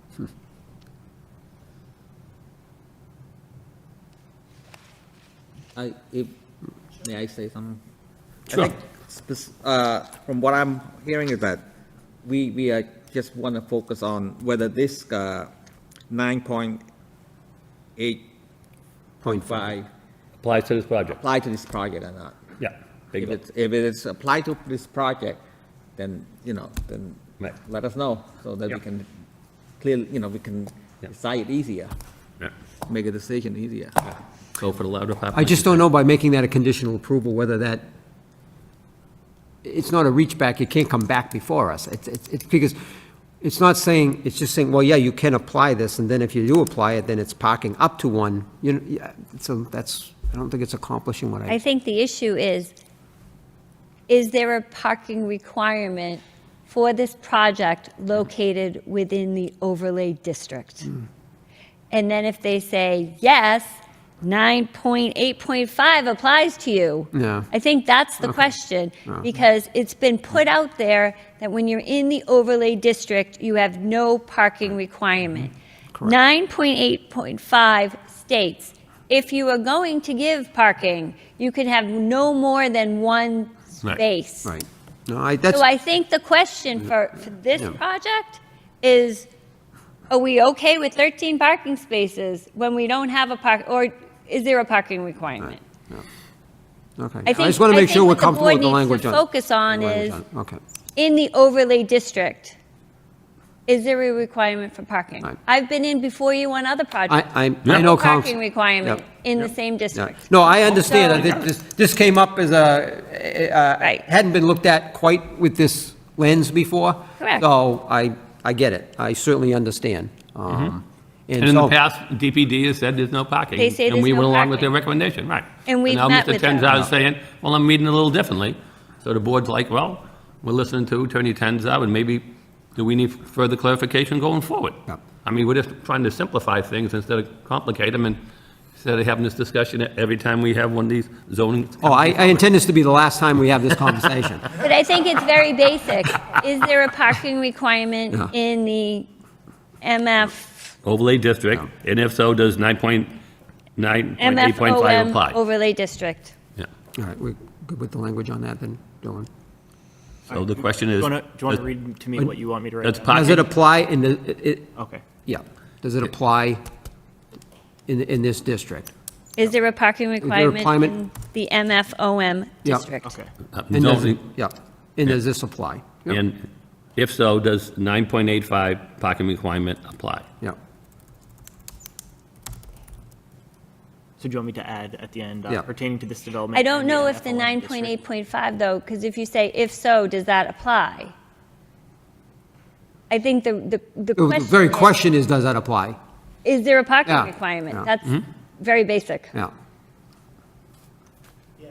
hmm. I, if, may I say something? I Sure. think spec- uh, From what I'm hearing is that we, we uh, just want to focus on whether this uh, 9.85 point five. applies to this project. apply to this project or not. Yeah. If bingo. it's, if it's applied to this project, then, you know, then Right. let us know so that we Yeah. can clearly, you know, we can Yeah. decide easier, Yeah. make a decision easier. Go for the louder part. I just don't know by making that a conditional approval whether that, it's not a reach back, it can't come back before us. It's, it's, it's because, it's not saying, it's just saying, well, yeah, you can apply this, and then if you do apply it, then it's parking up to one, you know, yeah, so that's, I don't think it's accomplishing what I I, think the issue is, is there a parking requirement for this project located within the overlay district? And then if they say, yes, 9.8.5 applies to you. Yeah. I think that's the question, because it's been put out there that when you're in the overlay district, you have no Mm-hmm. parking requirement. 9.8.5 states, if you are going to give parking, you can have no more than one Right. space. right. No, I, that's, So I think the question for, for this Yeah. project is, are we okay with 13 parking spaces when we don't have a park, or is there a parking requirement? okay. I think- just want to I make think sure we're what the comfortable board with the needs to language on it. focus on The language is- on it. Okay, in the overlay district, is there a requirement for parking? Right. I've been in before you on other projects. I- I'm- I know No Parking council- requirement Yep. in the same yeah. district. No, I understand, I So- think this, this came up as a, Right. hadn't been looked at quite with this lens before. Correct. So I, I get it. I certainly understand. Um, Mm-hmm. And in the so- past, DPD has said there's no parking. They say And there's we no went along with their parking. recommendation, right. And we've met with now them. Mr. Tenzar is saying, well, I'm reading it a little differently. So the board's like, well, we're listening to Attorney Tenzar, and maybe do we need further clarification going forward? Yeah. I mean, we're just trying to simplify things instead of complicate them, and instead of having this discussion every time we have one of these zoning. Oh, I, I intend this to be the last time we have this conversation. But I think it's very basic. Is there a parking requirement Yeah. in the MF, Overlay district, and if so, does 9.9.8.5 MFOM apply? overlay district? Yeah. All right, we're good with the language on that then, Dylan. So the question is. Do you want to read to me what you want me to write? That's down? part- Does it apply in the, it- it, Okay. yeah, does it apply in, in this district? Is there a parking there a requirement climate- in the MFOM Yeah. district? Okay. uh, And does it- zoning- Yeah, and does this apply? Yeah, And if so, does 9.85 parking requirement apply? Yeah, So do you want me to add at the end uh, Yeah. pertaining to this development? I don't and the know if the NFLM district? 9.8.5, though, because if you say, if so, does that apply? I think the, the, the the question. very is, question is, does that apply? Is there a parking Yeah, yeah. Mm-hmm. requirement? That's very basic. Yeah,